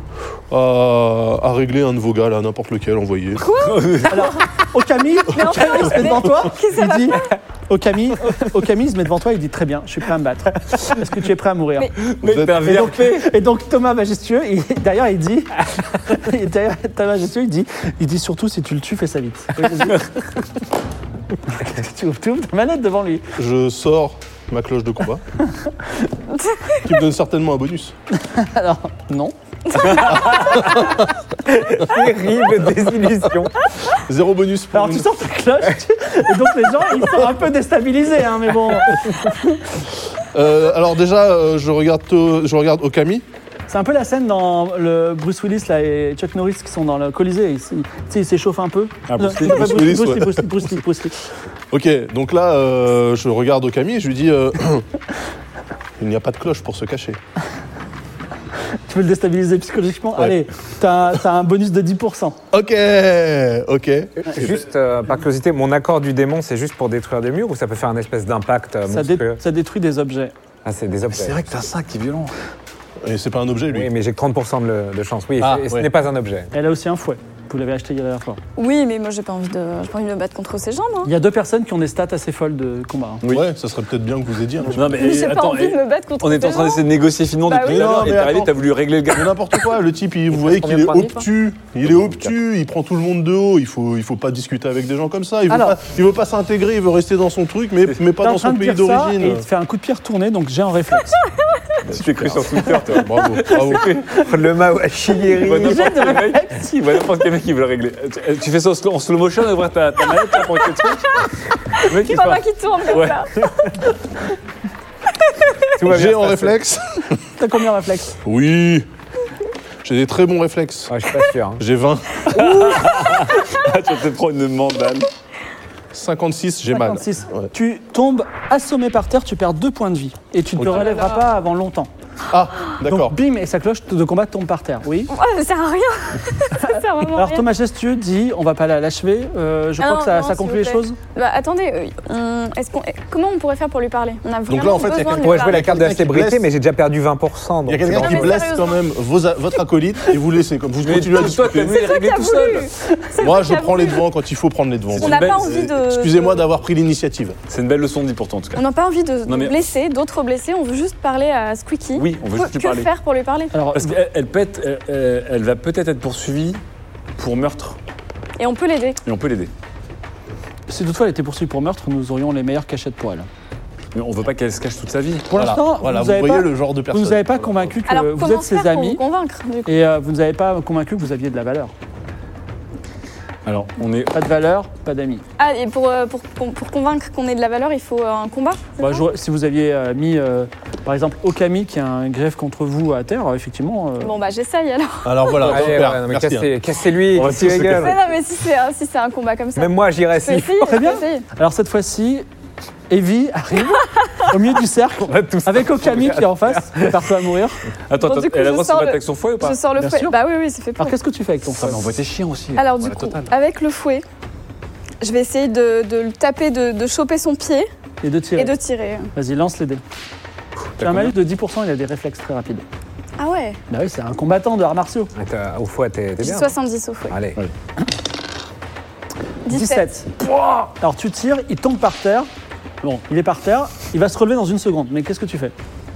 à, à régler un de vos gars, là, n'importe lequel, envoyez. Okami, en fait, Okami se met devant toi, Qu'est-ce que ça il dit Okami, Okami il se met devant toi, il dit très bien, je suis prêt à me battre. Est-ce que tu es prêt à mourir Mec, êtes- t'es un Et donc, VRP. et donc Thomas Majestueux, il- d'ailleurs, il dit, et d'ailleurs, Thomas Majestueux, il dit, il dit surtout si tu le tues, fais ça vite. Oui, vas-y. tu ouvres tu ouvres ta manette devant lui. Je sors ma cloche de combat, qui me donne certainement un bonus. Alors, non. Terrible désillusion. Zéro bonus pour Alors une- tu sors ta cloche, tu- et donc les gens, ils sont un peu déstabilisés, hein, mais bon, Euh, alors déjà, euh, je regarde, To- je regarde Okami. c'est un peu la scène dans le Bruce Willis là, et Chuck Norris qui sont dans le Colisée, ils, ils- tu sais, ils s'échauffent un peu. Ah, Non, Bruce Lee, pas Bruce Willis, Bruce Lee, ouais. Bruce Lee, Bruce Lee, Bruce Lee. Ok, donc là, euh, je regarde Okami et je lui dis, euh, il n'y a pas de cloche pour se cacher. Tu veux le déstabiliser psychologiquement Ouais. Allez, t'as t'as un bonus de 10%. Ok, ok. Juste euh, par curiosité, mon accord du démon, c'est juste pour détruire des murs ou ça peut faire un espèce d'impact euh, Ça, dé- monstrueux ça détruit des objets. Ah, c'est des objets. que t'as ça qui est violent. Et c'est pas un objet, lui. Oui, mais j'ai que 30% de, le- de chance. Oui, Ah, et ce ouais. n'est pas un objet. Elle a aussi un fouet. Vous l'avez acheté il y a la dernière fois. Oui, mais moi j'ai pas envie de, j'ai pas envie de me battre contre ses jambes. hein. Il y a deux personnes qui ont des stats assez folles de combat. hein. Ouais, ça serait peut-être bien que vous ayez un. Non, mais Mais j'ai pas attends, envie de me battre contre on est ses en train jambes. d'essayer de négocier finement Bah depuis oui. tout à l'heure, Non, et mais t'es arrivé, attends. t'as voulu régler le gars. Mais n'importe quoi, le type, il- vous voyez qu'il combien est par livre obtus, il est obtus, il prend tout le monde de haut, il faut, il faut pas discuter avec des gens comme ça, il veut Alors. pas, il veut pas s'intégrer, il veut rester dans son truc, mais, mais pas T'es en dans train son de pays dire ça et il d'origine. te fait un coup de pierre tourné, donc j'ai un réflexe. Tu t'es cru sur Twitter, toi. Bravo, bravo. Le Mawashi Il voit Yeri. n'importe quel mec- il voit n'importe quel mec qui veut le régler. Euh, Tu- Tu fais ça en slow- en slow motion, ouvrir ta ta manette là, pour tes trucs. Le mec, il Il fait faut un- pas qu'il tourne comme Ouais. ça. Tout va bien J'ai se en passer. réflexe T'as combien de réflexes Oui J'ai des très bons réflexes. Ouais, je suis pas sûr. hein. J'ai 20, Ah, Tu vas peut-être prendre une mandale. 56, j'ai mal. 56. Ouais. Tu tombes assommé par terre, tu perds deux points de vie. Et tu ne te Ok. relèveras pas avant longtemps. Ah, d'accord. Donc bim, et sa cloche de combat tombe par terre. Oui. Ouais, ça sert à rien. ça sert vraiment à Alors rien. ton majestueux dit, on va pas la- l'achever. Euh, je Ah crois non, que ça, non, ça s'il conclut vous les plaît. choses. Bah attendez, euh, on- est-ce qu'on, comment on pourrait faire pour lui parler On a là, vraiment en fait, il y besoin a quelqu'un de On lui pourrait jouer parler. la carte de la célébrité, mais j'ai déjà perdu 20%. Il y a donc quelqu'un c'est qui Non, mais blesse sérieusement. quand même vos, votre acolyte et vous laissez, comme vous Mais continuez à toi, t'as discuter. voulu les régler tout seul. Moi, je prends les devants quand il faut prendre les devants. On une n'a belle- pas envie de. euh, Excusez-moi d'avoir pris l'initiative. C'est une belle leçon de vie pour toi, en tout cas. On n'a pas envie de de Non, mais- blesser d'autres blessés. On veut juste parler à Squeaky. Oui, on veut juste Que lui parler. faire pour lui parler Alors Parce qu'elle elle pète, elle, elle- elle va peut-être être poursuivie pour meurtre. Et on peut l'aider. Et on peut l'aider. si toutefois elle était poursuivie pour meurtre, nous aurions les meilleures cachettes pour elle. Mais on veut pas qu'elle se cache toute sa vie. Pour Voilà, l'instant, voilà, vous, vous n'avez voyez pas, le genre de vous personne. nous avez pas convaincu que Alors vous comment êtes faire ses pour amis vous convaincre du coup et euh, vous nous avez pas convaincu que vous aviez de la valeur. Alors, on est. Pas de valeur, pas d'amis. Ah et pour, euh, pour, pour, pour convaincre qu'on ait de la valeur, il faut euh, un combat. c'est Bah, ça j'aurais- si vous aviez euh, mis, euh, par exemple, Okami qui a un greffe contre vous à terre, euh, effectivement. euh, Bon bah j'essaye alors. Alors voilà, Allez, super, ouais, non, mais merci. hein. cassez- Cassez-lui, On va tous cassez-lui la se Mais gueule. non mais si c'est un- si c'est un combat comme ça. Même moi, j'irais Mais si. si, Très bien. essayer. Alors cette fois-ci, Evie arrive au milieu du cercle On va tous- avec Okami qui est en face, qui est partout à mourir. Attends, Bon, attends, du coup, elle a je le droit de se sors battre le- avec son fouet ou pas Je sors le Bien fouet. sûr. Bah oui oui, c'est fait pour. Alors qu'est-ce que tu fais avec ton Ah, mais frère on voit tes chiens aussi. Alors du Voilà, coup, total. avec le fouet, je vais essayer de, de le taper, de, de choper son pied Les deux tirs. et de tirer. Vas-y, lance les dés. Tu as un malus de 10%, il a des réflexes très rapides. Ah ouais, Bah oui, c'est un combattant de arts martiaux. Mais t'as- Au foie, t'es t'es j'ai bien. 70 au fouet. Allez. 17. Pouah Alors tu tires, il tombe par terre. Bon, il est par terre, il va se relever dans une seconde, mais qu'est-ce que tu fais